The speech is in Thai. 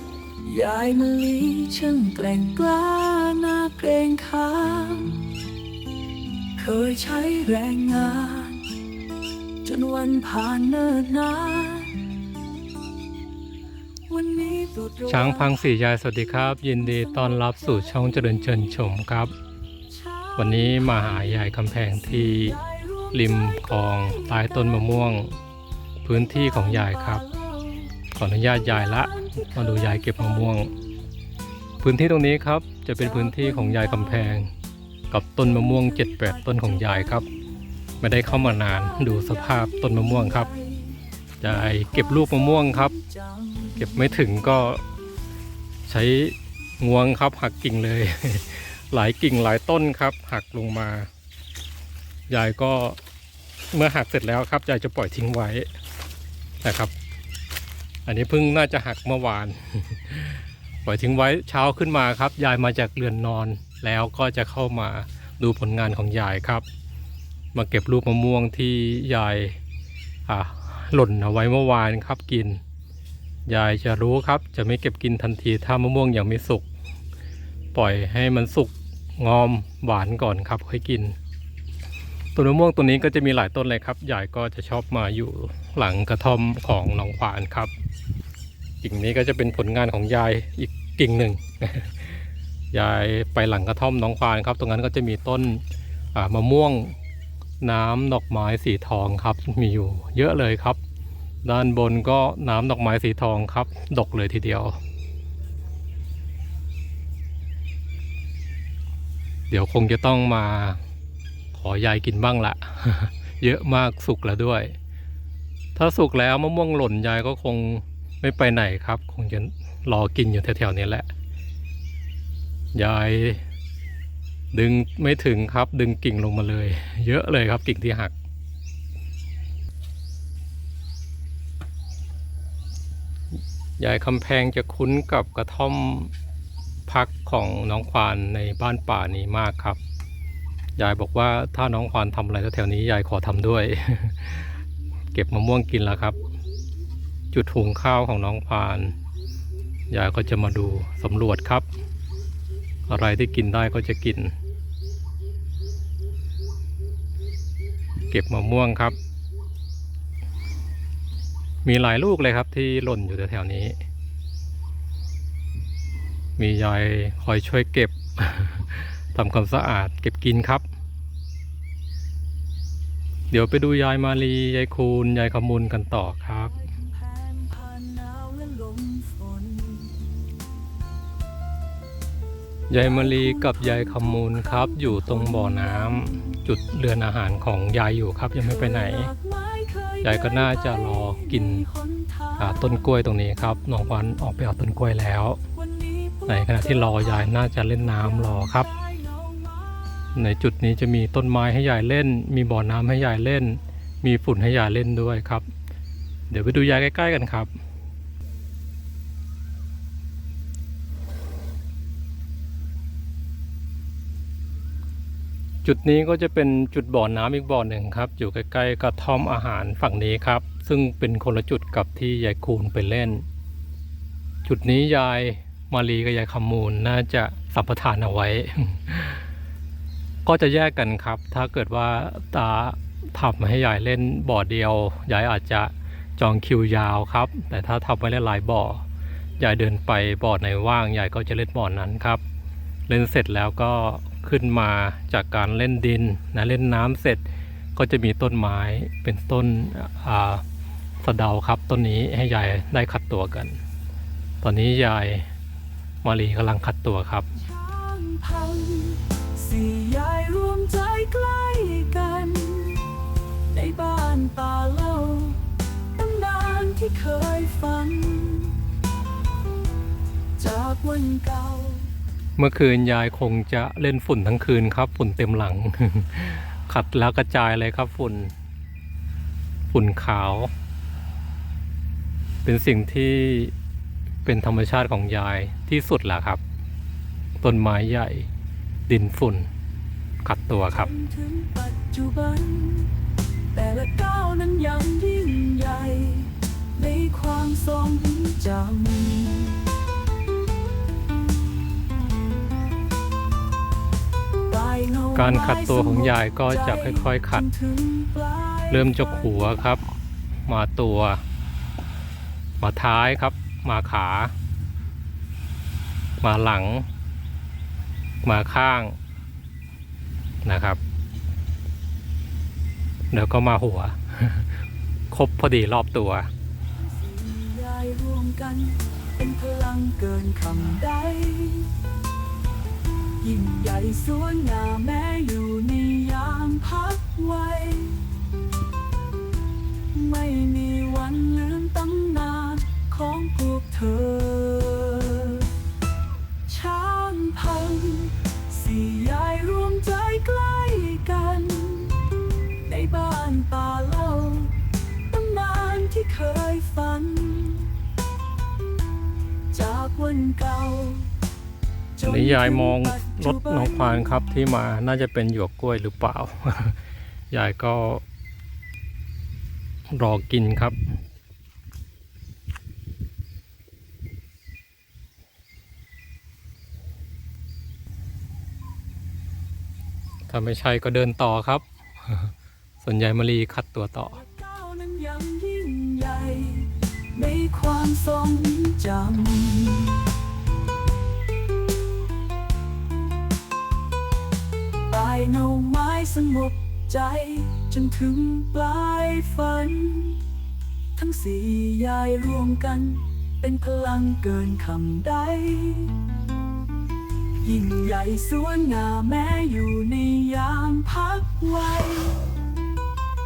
ยายมะลิช่างแกร่งกล้าหน้าเกรงขาม เคยใช้แรงงาน จนวันผ่านเนิ่นนานวันนี้ตรวจระวัช้างพังสียายสวัสดีครับ ยินดีต้อนรับสู่ช่องเจริญเชิญชมครับ วันนี้มาหายายคำแพงที่ ริมคลองใต้ต้นมะม่วง พื้นที่ของยายครับ ขออนุญาตยายละ มาดูยายเก็บมะม่วง พื้นที่ตรงนี้ครับจะเป็นพื้นที่ของยายคำแพง กับต้นมะม่วง 7-8 ต้นของยายครับ ไม่ได้เข้ามานานดูสภาพต้นมะม่วงครับยายเก็บลูกมะม่วงครับ เก็บไม่ถึงก็ใช้งวงครับหักกิ่งเลย หลายกิ่งหลายต้นครับ หักลงมา ยายก็เมื่อหักเสร็จแล้วครับยายจะปล่อยทิ้งไว้นะครับ อันนี้เพิ่งน่าจะหักเมื่อวาน ปล่อยทิ้งไว้เช้าขึ้นมาครับ ยายมาจากเรือนนอนแล้วก็จะเข้ามาดูผลงานของยายครับ มาเก็บลูกมะม่วงที่ยายหล่นเอาไว้เมื่อวานครับกิน ยายจะรู้ครับ จะไม่เก็บกินทันทีถ้ามะม่วงยังไม่สุก ปล่อยให้มันสุกงอมหวานก่อนครับค่อยกิน ต้นมะม่วงตัวนี้ก็จะมีหลายต้นเลยครับยายก็จะชอบมาอยู่หลังกระท่อมของน้องขวานครับกิ่งนี้ก็จะเป็นผลงานของยายอีกกิ่งหนึ่งยายไปหลังกระท่อมน้องควานครับ ตรงนั้นก็จะมีต้นมะม่วงน้ำดอกไม้สีทองครับ มีอยู่เยอะเลยครับ ด้านบนก็น้ำดอกไม้สีทองครับ ดกเลยทีเดียว เดี๋ยวคงจะต้องมา อยายกินบ้างละ เยอะมากสุกแล้วด้วย ถ้าสุกแล้วมะม่วงหล่นยายก็คงไม่ไปไหนครับ คงจะรอกินอยู่แถวๆนี้แหละ ยายดึงไม่ถึงครับ ดึงกิ่งลงมาเลย เยอะเลยครับกิ่งที่หัก ยายคำแพงจะคุ้นกับกระท่อมพักของน้องควานในบ้านป่านี้มากครับ ยายบอกว่าถ้าน้องควานทำอะไรแถวนี้ยายขอทำด้วย เก็บมะม่วงกินแล้วครับ จุดหุงข้าวของน้องควาน ยายก็จะมาดูสำรวจครับ อะไรที่กินได้ก็จะกิน เก็บมะม่วงครับ มีหลายลูกเลยครับที่หล่นอยู่แถวๆนี้ มียายคอยช่วยเก็บ ทำความสะอาดเก็บกินครับ เดี๋ยวไปดูยายมาลียายคูณยายขมุนกันต่อครับยายมาลีกับยายขมูลครับ อยู่ตรงบ่อน้ำจุดเรือนอาหารของยายอยู่ครับยังไม่ไปไหน ยายก็น่าจะรอกินต้นกล้วยตรงนี้ครับน้องวันออกไปเอาต้นกล้วยแล้ว ในขณะที่รอยายน่าจะเล่นน้ำรอครับ ในจุดนี้จะมีต้นไม้ให้ยายเล่น มีบ่อน้ำให้ยายเล่น มีฝุ่นให้ยายเล่นด้วยครับ เดี๋ยวไปดูยายใกล้ ๆ กันครับ จุดนี้ก็จะเป็นจุดบ่อน้ำอีกบ่อหนึ่งครับ อยู่ใกล้ๆกระท่อมอาหารฝั่งนี้ครับ ซึ่งเป็นคนละจุดกับที่ยายคูณไปเล่น จุดนี้ยายมารีกับยายคำมูลน่าจะสัมปทานเอาไว้ ก็จะแยกกันครับ ถ้าเกิดว่าตาทำให้ยายเล่นบ่อเดียวยายอาจจะจองคิวยาวครับ แต่ถ้าทำไว้หลายบ่อยายเดินไปบ่อไหนว่างยายก็จะเล่นบ่อนั้นครับ เล่นเสร็จแล้วก็ขึ้นมาจากการเล่นดินนะเล่นน้ำเสร็จก็จะมีต้นไม้เป็นต้นอ่าสะเดาครับต้นนี้ให้ยายได้ขัดตัวกัน ตอนนี้ยายมารีกำลังขัดตัวครับ ใจใกล้กัน ในบ้านป่าเล่าตำนานที่เคยฟังจากวันเก่า เมื่อคืนยายคงจะเล่นฝุ่นทั้งคืนครับ ฝุ่นเต็มหลัง ขัดแล้วกระจายเลยครับฝุ่น ฝุ่นขาว เป็นสิ่งที่เป็นธรรมชาติของยายที่สุดแหละครับ ต้นไม้ใหญ่ดินฝุ่น ขัดตัวครับ แต่ละก้าวนั้นยังยิ่งใหญ่ ในความทรงจำการขัดตัวของยายก็จะค่อยๆขัด เริ่มจากหัวครับ มาตัว มาท้ายครับ มาขา มาหลัง มาข้าง นะครับเดี๋ยวก็มาหัว ครบพอดีรอบตัวเป็นพลังเกินคำใดยิ่งใหญ่สวยงามแม้อยู่ในยามพักไว้ ไม่มีวันลืมตำนานของพวกเธอ เคยฝัน จากวันเก่านนี้ยายมองรถน้องควานครับที่มาน่าจะเป็นหยวกกล้วยหรือเปล่า ยายก็รอกินครับ ถ้าไม่ใช่ก็เดินต่อครับ ส่วนใหญ่มารีคัดตัวต่อ ทรงจำปลายเงาไม้สงบใจ จนถึงปลายฝัน ทั้งสี่ยายรวมกัน เป็นพลังเกินคำใด ยิ่งใหญ่สวยงามแม้อยู่ในยามพักไว้